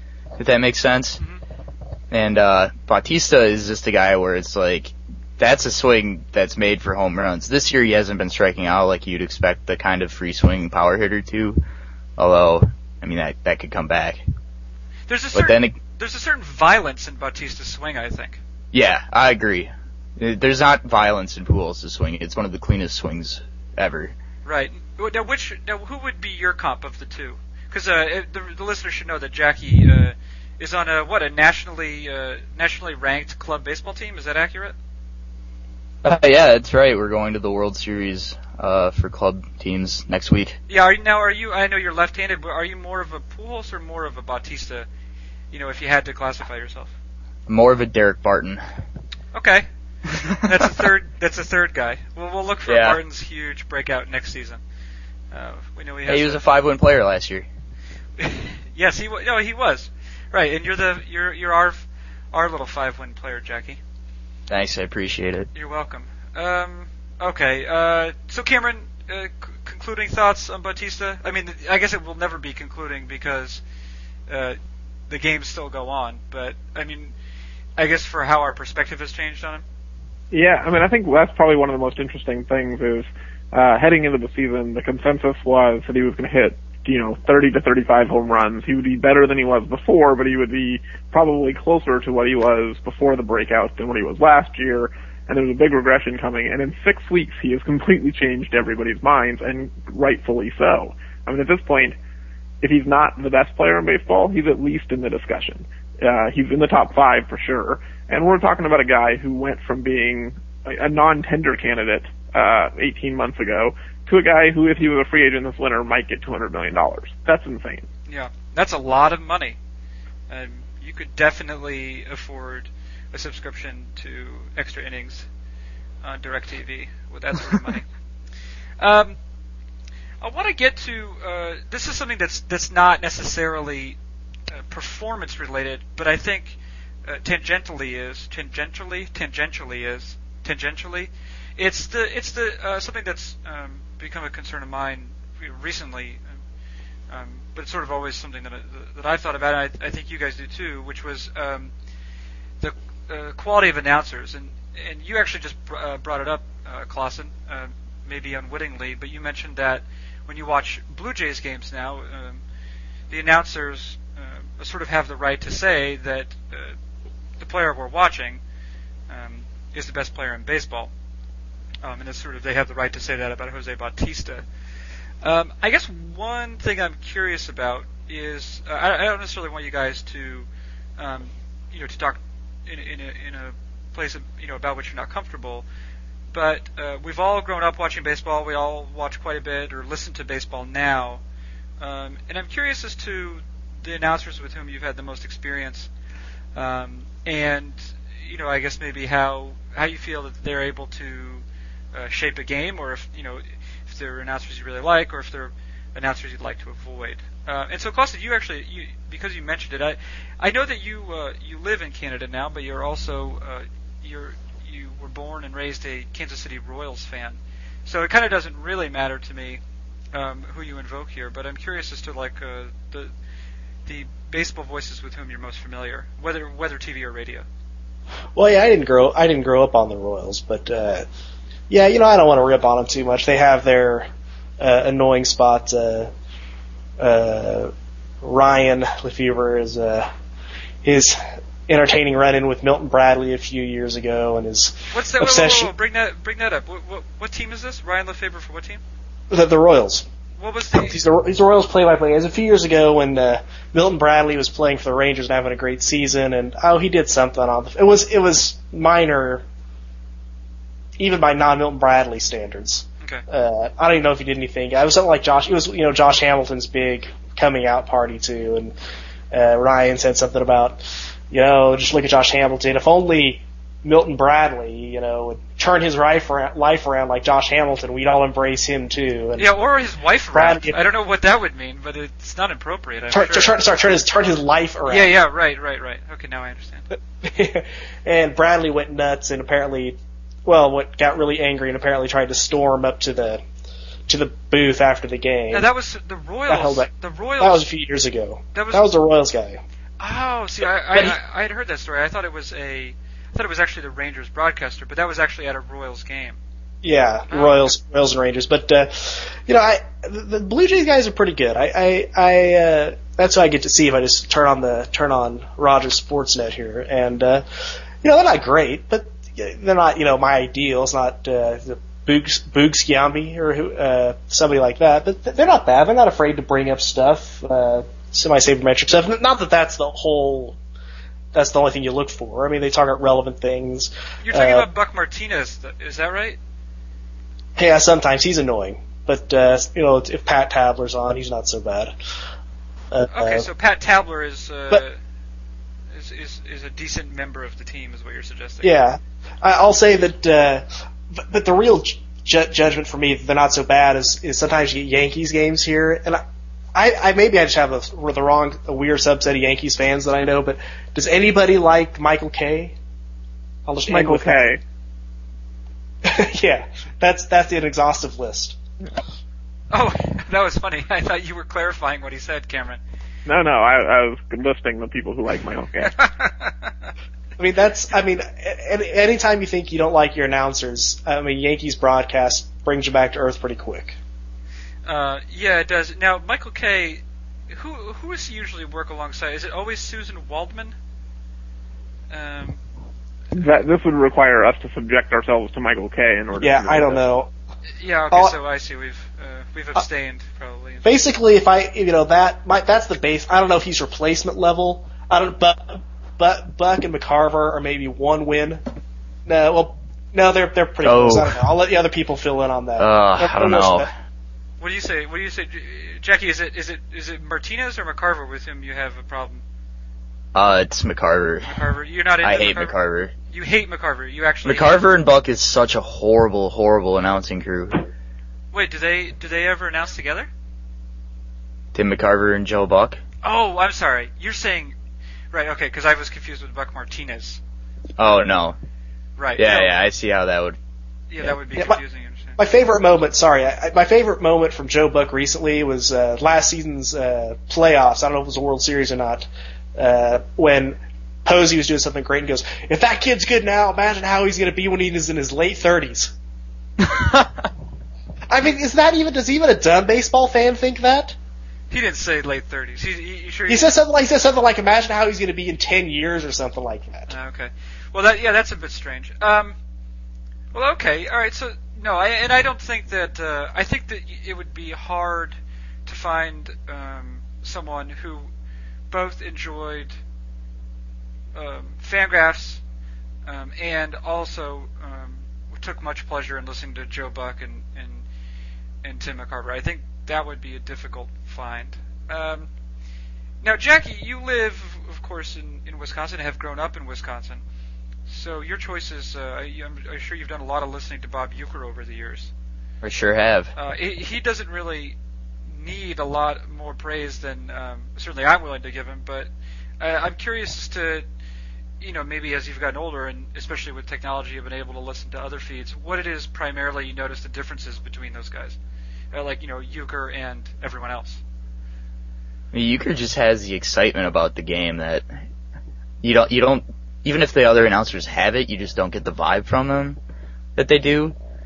If that makes sense. And uh, Bautista is just a guy where it's like that's a swing that's made for home runs. This year he hasn't been striking out like you'd expect the kind of free swing power hitter to. Although, I mean that that could come back. There's a But certain then it- there's a certain violence in Bautista's swing, I think. Yeah, I agree. There's not violence in Pujols' swing. It's one of the cleanest swings ever. Right. Now, which now who would be your comp of the two? because uh, the, the listener should know that Jackie uh, is on a what a nationally uh, nationally ranked club baseball team. Is that accurate? Uh, yeah, that's right. We're going to the World Series uh, for club teams next week. Yeah. Are now, are you? I know you're left-handed, but are you more of a Pujols or more of a Bautista? You know, if you had to classify yourself. More of a Daric Barton. Okay. That's a third. That's a third guy. We'll, we'll look for Yeah. Martin's huge breakout next season. Uh, we know he has. Hey, he was a- a five-win player last year. yes, he was. No, he was. Right, and you're the you're you're our our little five win player, Jackie. Thanks, I appreciate it. You're welcome. Um, okay, uh, so Cameron, uh, c- concluding thoughts on Bautista? I mean, I guess it will never be concluding because uh, the games still go on. But I mean, I guess for how our perspective has changed on him. Yeah, I mean, I think that's probably one of the most interesting things is uh, heading into the season, the consensus was that he was going to hit, you know, 30 to 35 home runs. He would be better than he was before, but he would be probably closer to what he was before the breakout than what he was last year. And there was a big regression coming. And in six weeks, he has completely changed everybody's minds, and rightfully so. I mean, at this point, if he's not the best player in baseball, he's at least in the discussion. Uh, he's in the top five for sure. And we're talking about a guy who went from being a, a non-tender candidate uh, 18 months ago to a guy who, if he was a free agent this winter, might get 200 million dollars. That's insane. Yeah, that's a lot of money. Um, you could definitely afford a subscription to Extra Innings on DirecTV with that sort of money. Um, I want to get to uh, this is something that's that's not necessarily uh, performance related, but I think uh, tangentially is tangentially tangentially is tangentially. It's the it's the uh, something that's um, become a concern of mine recently. Um, but it's sort of always something that I, that I've thought about, and I, I think you guys do too, which was um, the uh, quality of announcers. And and you actually just br- uh, brought it up, uh, Klaassen, maybe unwittingly, but you mentioned that when you watch Blue Jays games now, um, the announcers uh, sort of have the right to say that uh, the player we're watching um, is the best player in baseball. Um, and it's sort of they have the right to say that about Jose Bautista. Um, I guess one thing I'm curious about is uh, I, I don't necessarily want you guys to, um, you know, to talk in, in, a, in a place of, you know about which you're not comfortable. But uh, we've all grown up watching baseball. We all watch quite a bit or listen to baseball now, um, and I'm curious as to the announcers with whom you've had the most experience, um, and you know, I guess maybe how how you feel that they're able to uh, shape a game, or if you know if they're announcers you really like, or if they're announcers you'd like to avoid. Uh, and so, Costa, you actually, you, because you mentioned it, I, I know that you uh, you live in Canada now, but you're also uh, you're you were born and raised a Kansas City Royals fan. So it kind of doesn't really matter to me um, who you invoke here, but I'm curious as to like uh, the the baseball voices with whom you're most familiar, whether whether TV or radio. Well, yeah, I didn't grow I didn't grow up on the Royals, but uh, yeah, you know, I don't want to rip on them too much. They have their uh, annoying spots. Uh, uh, Ryan Lefebvre is uh, his entertaining run-in with Milton Bradley a few years ago, and his What's that? Whoa, whoa, obsession. whoa, bring that bring that up. What, what, what team is this? Ryan Lefebvre for what team? The, the Royals. What was the? He's the, he's the Royals play-by-play. It was a few years ago when uh, Milton Bradley was playing for the Rangers and having a great season, and oh, he did something on the. It was it was minor, even by non-Milton Bradley standards. Okay. Uh, I don't even know if he did anything. It was something like Josh. It was you know Josh Hamilton's big coming out party too, and uh, Ryan said something about you know just look at Josh Hamilton. If only Milton Bradley you know would turn his life around, life around like Josh Hamilton, we'd all embrace him too. And Yeah, or his wife Brad- around. I don't know what that would mean, but it's not appropriate. I'm turn, sure. turn, sorry, turn his turn his life around. yeah, yeah, right, right, right. Okay, now I understand. and Bradley went nuts and apparently, well, what got really angry and apparently tried to storm up to the to the booth after the game. Now that was the held Royals. that- The Royals. That was a few years ago. That was- that was the Royals guy. Oh, see, I, I, I, I had heard that story. I thought it was a, I thought it was actually the Rangers broadcaster, but that was actually at a Royals game. Yeah, Oh, Royals, Royals and Rangers. But uh, you know, I the, the Blue Jays guys are pretty good. I, I, I uh, that's what I get to see if I just turn on the turn on Rogers Sportsnet here, and uh, you know they're not great, but they're not you know my ideal. It's not uh, the Boogs Boog or who, uh, somebody like that. But they're not bad. They're not afraid to bring up stuff, uh, semi-sabermetric stuff. Not that that's the whole. That's the only thing you look for. I mean, they talk about relevant things. You're talking Uh, about Buck Martinez, is that right? Yeah, sometimes he's annoying, but uh, you know, if Pat Tabler's on, he's not so bad. Uh, Okay, so Pat Tabler is, uh, but- is is is a decent member of the team, is what you're suggesting. Yeah, I, I'll say that. Uh, but, but the real ju- judgment for me, they're not so bad, is, is sometimes you get Yankees games here, and I, I, I maybe I just have a, the wrong, a weird subset of Yankees fans that I know. But does anybody like Michael Kay? I'll just Michael with that. K. yeah, that's that's the exhaustive list. Oh, that was funny. I thought you were clarifying what he said, Cameron. No, no, I, I was listing the people who like Michael Kay I mean, that's. I mean, any, anytime you think you don't like your announcers, I mean, Yankees broadcast brings you back to earth pretty quick. Uh, yeah, it does. Now, Michael Kay who who does he usually work alongside? Is it always Suzyn Waldman? Um, That this would require us to subject ourselves to Michael Kay in order. Yeah, to I don't know. yeah. Okay, Oh, so I see. We've uh, we've abstained probably. basically, if I, you know, that my, that's the base. I don't know if he's replacement level. I don't, but but Buck and McCarver are maybe one win. No, well, no, they're they're pretty Oh. close. I don't know. I'll let the other people fill in on that. Uh, I don't know. that- What do you say? What do you say, Jackie? Is it is it is it Martinez or McCarver with whom you have a problem? Uh, it's McCarver. McCarver, you're not into I hate McCarver. McCarver. You hate McCarver. You actually McCarver and Buck is such a horrible, horrible announcing crew. Wait, do they do they ever announce together? Tim McCarver and Joe Buck. Oh, I'm sorry. You're saying right? Okay, because I was confused with Buck Martinez. Oh no. Right. Yeah, no, yeah, I see how that would. yeah. That would be Yeah, my- confusing. My favorite moment, sorry, I, my favorite moment from Joe Buck recently was uh, last season's uh, playoffs. I don't know if it was a World Series or not. Uh, when Posey was doing something great and goes, "If that kid's good now, imagine how he's going to be when he's in his late 30s." I mean, is that even does even a dumb baseball fan think that? He didn't say late 30s. He's he, he sure He says something like he says something like, "Imagine how he's going to be in 10 years" or something like that. Okay. Well, that yeah, that's a bit strange. Um, well, okay, all right. So no, I, and I don't think that. Uh, I think that it would be hard to find um, someone who both enjoyed um, Fangraphs um, and also um, took much pleasure in listening to Joe Buck and and and Tim McCarver. I think that would be a difficult find. Um, now, Jackie, you live, of course, in, in Wisconsin have grown up in Wisconsin. So your choices, uh, I- I'm, I'm sure you've done a lot of listening to Bob Uecker over the years. I sure have. Uh, he, he doesn't really need a lot more praise than um, certainly I'm willing to give him, but uh, I'm curious as to, you know, maybe as you've gotten older and especially with technology, you've been able to listen to other feeds. What it is primarily you notice the differences between those guys, uh, like you know Uecker and everyone else. I mean, Uecker just has the excitement about the game that you don't, you don't, even if the other announcers have it, you just don't get the vibe from them that they do.